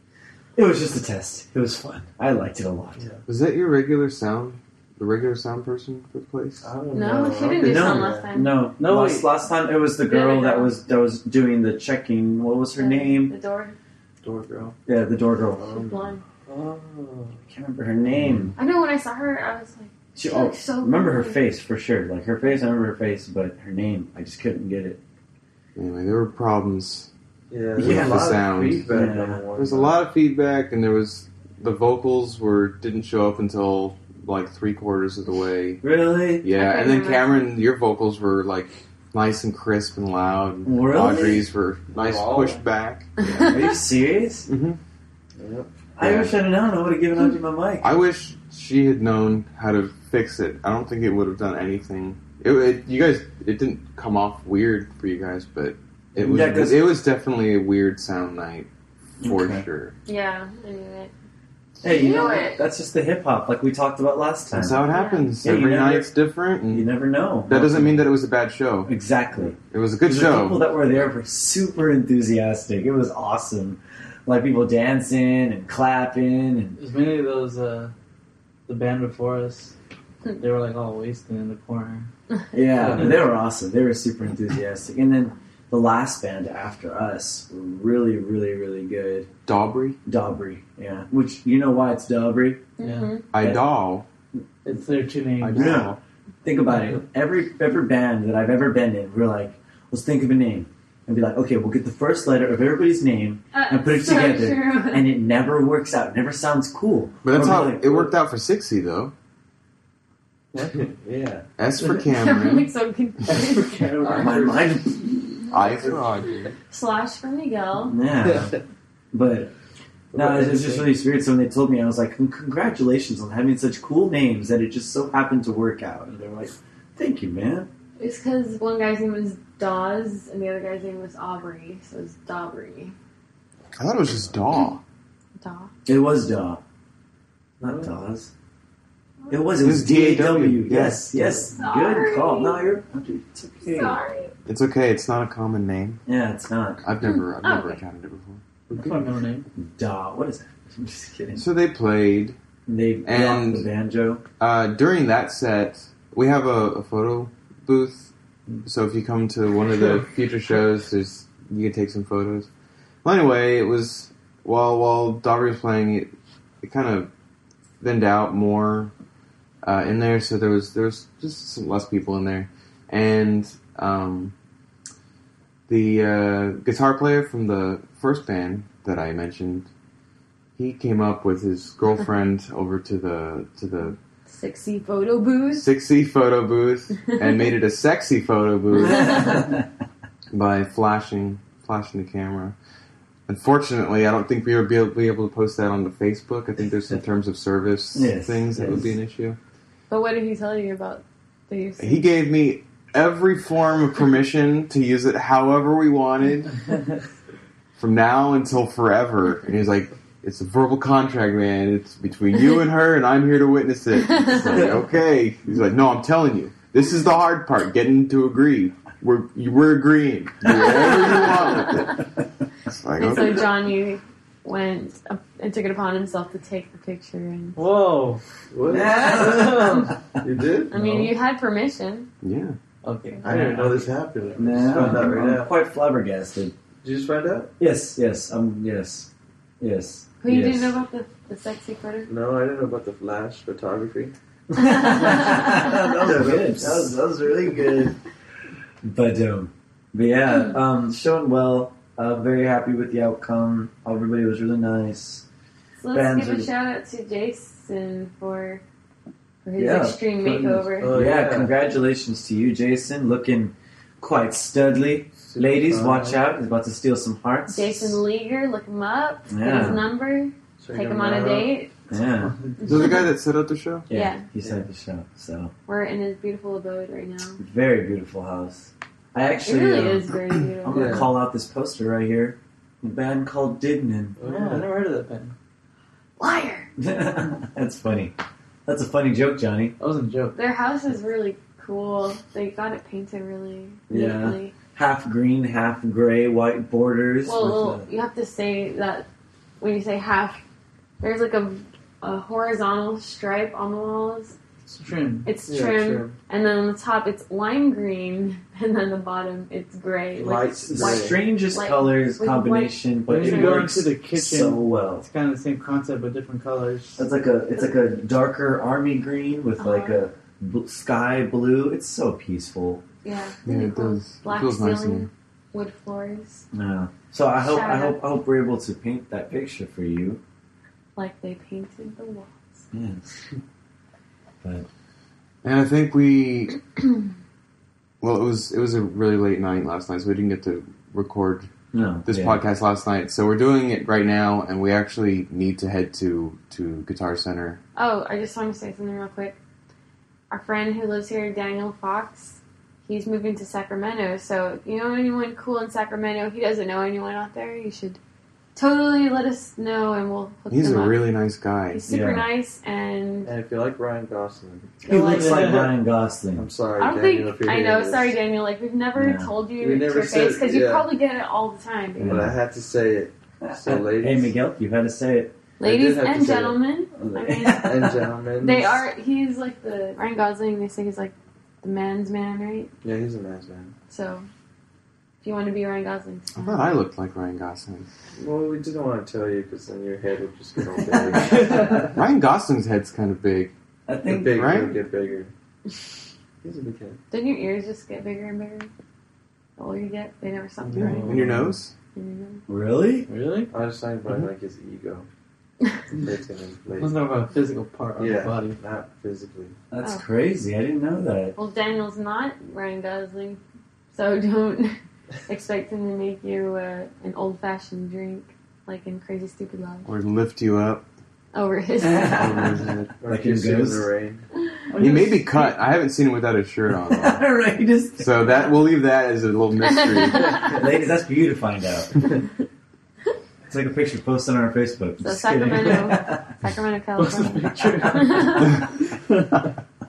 It was just a test. It was fun. I liked it a lot. Was that your regular sound? The regular sound person for the place? I don't No, know. she didn't do No. some last time. No, No, Last, wait. last time it was the The other girl that was that was doing the checking. What was her The- name? The door. Door girl. Yeah, the door girl. She's blonde. Oh. I can't remember her name. I know when I saw her, I was like, She, She oh, so remember her face for sure. Like her face, I remember her face, but her name, I just couldn't get it. Anyway, there were problems. Yeah, there's Yeah, a the lot sound. of feedback Yeah. on the one. There was a lot of feedback, and there was the vocals were didn't show up until like three quarters of the way. Really? Yeah, and then never Cameron, your vocals were like nice and crisp and loud. Really? Audrey's were nice Wow. pushed back. Are you serious? hmm Yep. I wish I'd known. I would have given Audrey my mic. I wish she had known how to fix it. I don't think it would have done anything. It, it you guys, it didn't come off weird for you guys, but it was Yeah, 'cause- it was definitely a weird sound night for Okay. sure. yeah, I knew it. Hey, you You know know what? it. That's just the hip hop, like we talked about last time. That's how it happens. Yeah, you Every never- night's different, You never know. that doesn't mean that it was a bad show. exactly. It was a good The show. people that were there were super enthusiastic. It was awesome. Like people dancing and clapping and There's many of those, uh, the band before us, they were like all wasted in the corner. yeah, they were awesome. They were super enthusiastic. And then the last band after us were really, really, really good. Daubry, Dobry, yeah. Which you know why it's Dobry? Yeah. Mhm. Idol, It's their two names. Idol. Yeah. Think about it. Every every band that I've ever been in, we're like, let's think of a name. And be like, okay, we'll get the first letter of everybody's name, Uh, And put it so together, true. and it never works out. It never sounds cool. But that's how like, it worked out for Sixty though. yeah. S for I'm Cameron, like so confused. My mind. I for Audrey. Slash for Miguel. Yeah. But no, it was just really weird. So when they told me, I was like, congratulations on having such cool names that it just so happened to work out. And they're like, thank you, man. It's because one guy's name was Dawes and the other guy's name was Aubrey, so it's Dobry. I thought it was just Daw. Daw. It was Daw. Not Dawes. It was. It was It was D A DAW, Yes. Yes. Sorry. Good call. No, you're. It's okay. Sorry. It's okay. It's not a common name. Yeah, it's not. I've never, I've Oh, never okay. encountered it before. That's my middle name. Daw. What is that? I'm just kidding. So they played. They And- the banjo. Uh, during that set, we have a, a photo booth. So if you come to one of the future shows, there's you can take some photos. Well, anyway, it was while while Dobry was playing, it it kind of thinned out more uh, in there. So there was there was just some less people in there, and um, the uh, guitar player from the first band that I mentioned, he came up with his girlfriend over to the to the Sexy photo booth. sexy photo booth and made it a sexy photo booth by flashing flashing the camera. Unfortunately, I don't think we would be able, be able to post that on the Facebook. I think there's some terms of service Yes, things that would be an issue. But what did he tell you about the use? He gave me every form of permission to use it however we wanted from now until forever. And he's like, it's a verbal contract, man. It's between you and her, and I'm here to witness it. Like, okay. He's like, no, I'm telling you. This is the hard part, getting to agree. We're, we're agreeing. Do whatever you want with it. It's like, and so okay. Johnny went up and took it upon himself to take the picture. And Whoa. What? you did? I mean, No. you had permission. Yeah. Okay. I didn't know this happened. I Nah, just found I'm, right I'm now. quite flabbergasted. Did you just find out? Yes, yes, um, yes, yes. Who you yes. didn't know about the, the sexy photo? No, I didn't know about the flash photography. that was good. That was, that was really good. But um, but yeah, um, showing well. Uh, very happy with the outcome. Everybody was really nice. So let's Bands give a are- shout out to Jason for for his Yeah, extreme makeover. Oh, yeah, yeah. congratulations to you, Jason. Looking quite studly. Ladies, Super watch out. He's about to steal some hearts. Jason Leaguer, look him up. Get Yeah. his number. Check Take him on a out. date. Yeah. Is that the guy that set up the show? Yeah. Yeah. He said the show. So We're in his beautiful abode right now. very beautiful house. I It actually really uh, is very I'm beautiful. gonna Yeah. call out this poster right here. A band called Dignan. Oh, Yeah, I never heard of that band. Liar! That's funny. That's a funny joke, Johnny. That wasn't a joke. Their house is really cool. They got it painted really Yeah. neatly. Half green, half gray, white borders. Well, with you have to say that when you say half, there's like a, a horizontal stripe on the walls. It's trim. It's Yeah, trim, trim. and then on the top it's lime green, and then the bottom it's gray. Light the gray. strangest Like- colors with combination, but When it you go works into the kitchen, so well. it's kind of the same concept but different colors. It's like a it's like a darker army green with uh-huh. like a bl- sky blue. It's so peaceful. Yeah, Yeah, really it cool. does. It Black feels nice ceiling, here. wood floors, Yeah. So I hope Shout I out. hope I hope we're able to paint that picture for you. like they painted the walls. Yes. But And I think we, well, it was it was a really late night last night, so we didn't get to record no, this yeah. podcast last night. So we're doing it right now, and we actually need to head to to Guitar Center. Oh, I just want to say something real quick. Our friend who lives here, Daniel Fox, he's moving to Sacramento. So if you know anyone cool in Sacramento, he doesn't know anyone out there, you should totally let us know and we'll hook He's him a up. really nice guy. He's super Yeah. nice and And if you like Ryan Gosling, He looks like Yeah. Ryan Gosling. I'm sorry, I don't Daniel, if think you're I know. this. Sorry, Daniel. Like we've never Yeah. told you We to never your said- face because you probably get it all the time. dude. But I had to say it. So, ladies. Hey Miguel, you had to say it. Ladies and gentlemen, I mean, And gentlemen. they are. He's like the Ryan Gosling. They say he's like the man's man, right? Yeah, he's a man's man. So if you want to be Ryan Gosling, I thought I looked like Ryan Gosling. Well, we didn't want to tell you because then your head would just get all big. Ryan Gosling's head's kind of big. I think big right? will get bigger. He's a big head. Don't your ears just get bigger and bigger? The older you get, they never stop Yeah. growing. In your nose? Really. Really? I was talking about mm-hmm. like his ego. You Taking his place. Let's talk about a physical part of Yeah. the body. Not physically. That's Oh. crazy. I didn't know that. Well, Daniel's not Ryan Gosling, so don't expect him to make you uh, an old-fashioned drink like in Crazy Stupid Love Or lift you up over his. over his head? Or Like in kiss you in the rain. He may be cut. I haven't seen him without his shirt on. though. right, just So that we'll leave that as a little mystery. ladies, that's for you to find out. It's like a picture posted on our Facebook. So Just kidding. Sacramento. Sacramento, What's the California.